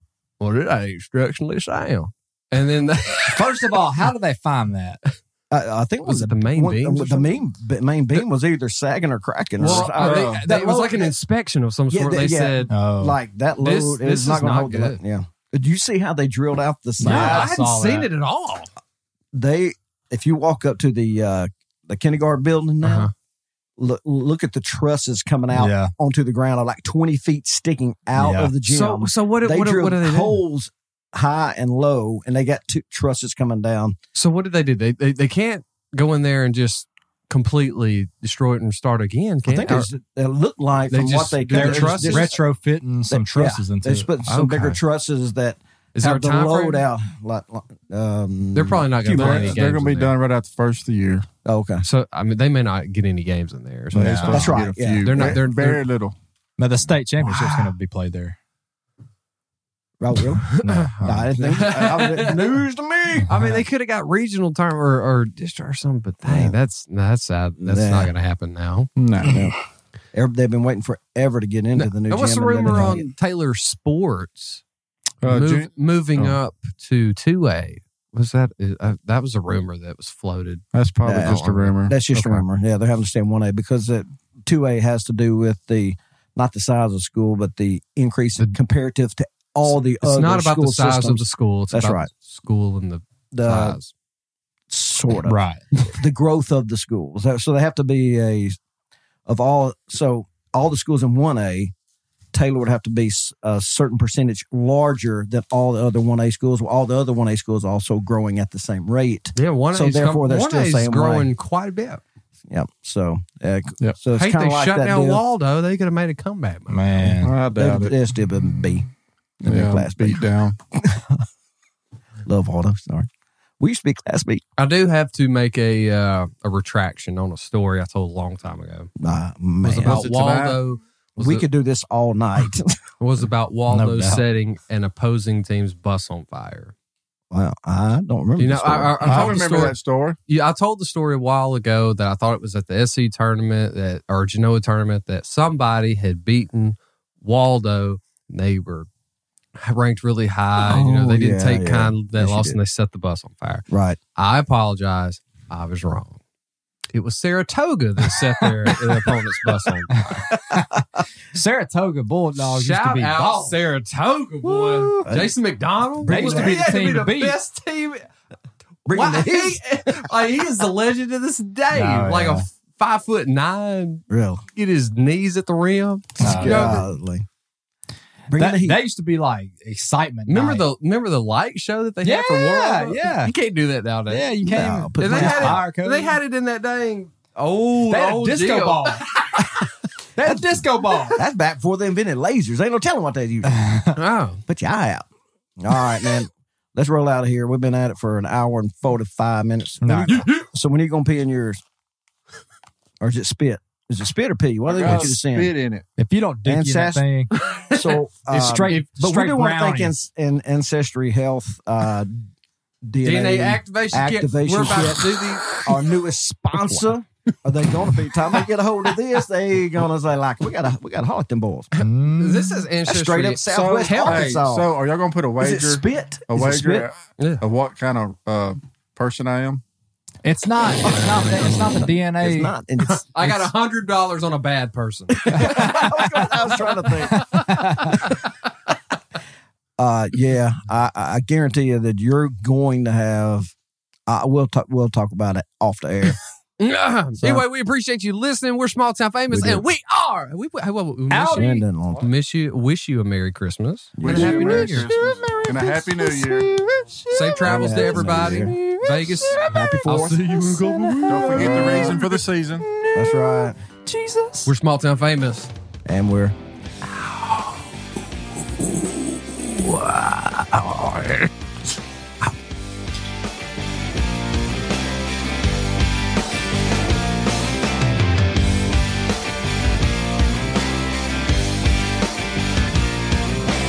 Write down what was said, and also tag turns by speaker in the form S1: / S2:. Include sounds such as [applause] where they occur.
S1: Well, it ain't structurally sound. And then they,
S2: First of all, how did they find that?
S3: I, I think it
S1: Was
S3: was
S1: it the main
S3: one-
S1: beams or
S3: The main b- main beam was either sagging or cracking. or
S1: well,
S3: something.
S1: I think
S3: Uh, That
S1: they- it was
S3: low-
S1: like an inspection of some
S3: Yeah,
S1: sort.
S3: they-
S1: They
S3: yeah.
S1: said,
S2: Oh,
S3: like that load
S1: This-
S3: is
S1: this is
S3: not going
S1: not
S3: to hold the load.
S1: good.
S3: Yeah. Do you see how they drilled out the
S1: No,
S3: side?
S2: Yeah, I
S1: I hadn't
S2: saw
S1: seen it
S2: that.
S1: at all.
S3: They, if you walk up to the uh, the kindergarten building now,
S1: Uh-huh.
S3: look look at the trusses coming out
S2: Yeah.
S3: onto the ground, are like twenty feet sticking out
S2: Yeah.
S3: of the gym.
S1: So, so what,
S3: they
S1: what,
S3: drilled
S1: what are they do?
S3: holes high and low, and they got two trusses coming down.
S1: So what did they do? They, they they can't go in there and just completely destroy it and start again. Can
S3: I think there's- it looked like
S1: they
S3: from
S1: just-
S3: what they
S1: they're
S3: could, it was
S1: trusses?
S3: just-
S2: retrofitting some
S3: Yeah.
S2: trusses into
S3: They put some
S1: Okay.
S3: bigger trusses that
S1: is there a
S3: have the
S1: time
S3: load
S1: frame?
S3: out. Like, like, um,
S1: They're probably not going to play
S4: They're,
S1: any games.
S4: they're going to
S1: in
S4: be
S1: there.
S4: done right after the first of the year.
S3: oh, okay.
S1: So I mean, they may not get any games in there. So
S4: They're
S2: Yeah.
S4: supposed
S3: That's
S4: to get
S3: right,
S4: a
S3: yeah.
S4: few.
S1: They're not-
S4: Ve-
S1: they're-
S4: very
S1: they're-
S4: little.
S2: Now the state championship's going to be played there.
S1: [laughs]
S3: Oh, really?
S2: No,
S3: No, I didn't think. I was- news to me.
S1: I mean, they could have got regional term or, or district or something, but dang,
S3: Uh-huh. Yeah.
S1: that's no, that's sad. That's
S3: Yeah.
S1: not going to happen now.
S4: No.
S3: Ever- They've been waiting forever to get into the new.
S1: And what's the
S3: gym and
S1: rumor
S3: everything.
S1: on Taylor Sports
S4: Uh,
S1: move-
S4: June-
S1: moving
S4: oh.
S1: up to two A? Was that uh, that was a rumor that was floated?
S4: that's probably
S3: Nah.
S4: just a rumor.
S3: That's just
S1: Okay.
S3: a rumor. Yeah, they're having to stay in one A because two A has to do with the not the size of the school, but the increase in comparative to all Uh, the
S1: It's
S3: other
S1: not about
S3: school
S1: the size
S3: systems.
S1: of the school. It's
S3: That's
S1: about
S3: right. Uh,
S1: School and the,
S3: the
S1: size.
S3: sort of
S2: right.
S3: the growth of the schools. So- So they have to be a of all. So all the schools in one A, Taylor would have to be s- a certain percentage larger than all the other one A schools. Well, all the other one A schools are also growing at the same rate.
S1: Yeah, one
S3: So
S1: A's
S3: therefore, they're
S1: one
S3: still
S1: A's
S3: saying why.
S1: growing quite a bit.
S3: Yep. So uh,
S4: Yep.
S3: so it's
S1: Hate they
S3: kind of like
S1: shut
S3: that
S1: down
S3: deal.
S1: Waldo. They could have made a comeback. man.
S2: Man.
S4: I
S3: They,
S4: doubt it.
S3: they still be B. In their
S4: Yeah,
S3: class B.
S4: beat down.
S3: Love auto. Sorry. We used to be class B.
S1: I do have to make a uh, a retraction on a story I told a long time ago.
S3: Ah,
S1: It was
S3: man.
S1: about
S4: Was it tonight?
S1: Waldo. was
S3: we
S1: it-
S3: could do this all night. [laughs]
S1: was about Waldo
S2: No doubt.
S1: setting an opposing team's bus on fire.
S3: wow. I don't remember.
S1: You know,
S3: this story.
S1: I, I, I
S4: I,
S1: told the
S4: remember
S1: story.
S4: that story.
S1: Yeah, I told the story a while ago that I thought it was at the SC tournament that or Genoa tournament that somebody had beaten Waldo. And they were ranked really high. you know,
S3: Oh,
S1: they didn't
S3: yeah,
S1: take
S3: yeah.
S1: kind of that
S3: Yes, you
S1: loss and
S3: did.
S1: they set the bus on fire.
S3: right.
S1: I apologize. I was wrong. It was Saratoga that set their, their opponent's bus on fire.
S2: Saratoga Bulldogs used to
S1: Shout
S2: be
S1: out
S2: balls.
S1: Saratoga, boy.
S2: Woo.
S1: Jason McDonald.
S2: They used to be the
S1: He had
S2: team to beat.
S1: best team.
S3: Bring
S1: Why,
S3: the
S1: he,
S3: heat.
S1: [laughs] like, he is the legend to this day.
S2: No,
S1: like
S2: yeah.
S1: a five foot nine,
S3: Real.
S1: get his knees at the rim.
S2: No,
S1: You know, the-
S3: Golly. Bring
S2: That,
S3: the heat.
S2: that used to be like excitement.
S1: Remember
S2: night.
S1: the remember the light show that they had for
S2: Yeah,
S1: World?
S2: yeah.
S1: You can't do that nowadays.
S2: yeah, you can't.
S3: No,
S2: even-
S3: put
S1: And they,
S3: Just
S1: had
S2: fire
S1: it,
S2: code.
S1: they had it in that dang old,
S2: They had a
S1: old
S2: disco
S1: deal.
S2: ball. they had a disco ball.
S3: That's back before they invented lasers. Ain't no telling what they
S1: [laughs]
S3: used.
S1: Oh.
S3: Put your eye out. All right, man. Let's roll out of here. We've been at it for an hour and 45 minutes.
S2: No,
S3: So when are you going to pee in yours? Or is it spit? Is it spit or pee? What do they want you to send?
S4: spit in it.
S2: if you don't do
S3: And
S2: that
S3: Sas-
S2: thing,
S3: So, um,
S2: it's straight.
S3: But
S2: straight
S3: we do want to thank
S2: brownie.
S3: ans- an Ancestry Health uh, DNA,
S1: DNA activation, kit.
S3: E activation
S1: We're about
S3: kit.
S1: to do the
S3: our newest sponsor. Are they going to be? Time they get a hold of this, they going to say like, we got to, we got to holler at them boys.
S2: Mm.
S1: this is ancestry.
S3: straight up Southwest
S1: so,
S4: Hey,
S3: Arkansas.
S4: so are y'all gonna put a
S3: Is
S4: wager?
S3: it spit?
S4: A
S3: Is it
S4: wager
S3: spit?
S4: of-
S1: Yeah.
S4: of what kind of uh, person I am?
S2: It's not. It's not. that- It's not the DNA.
S3: It's not. And [laughs] it's,
S1: I got a hundred dollars on a bad
S2: [laughs]
S1: person.
S3: I, was gonna- I was trying to think. [laughs] uh, yeah, I, I I guarantee you that you're going to have. Uh, we'll talk. We'll talk about it off the air.
S1: anyway, we appreciate you listening. We're small town famous,
S3: We do.
S1: and we are. We, we, we miss,
S2: Howdy.
S3: Sharon doesn't want
S1: you, miss you. Wish you a merry Christmas.
S4: Wish
S1: And a
S4: you
S1: happy
S4: a
S1: new
S4: Merry
S1: year.
S4: Christmas and a happy new year.
S1: Safe travels to
S3: Happy New
S1: everybody.
S3: Year.
S1: Vegas.
S3: Happy
S1: I'll
S3: fourth.
S1: see you in a couple weeks.
S4: Don't forget the reason for the season.
S3: That's right.
S1: We're small town famous.
S3: And we're.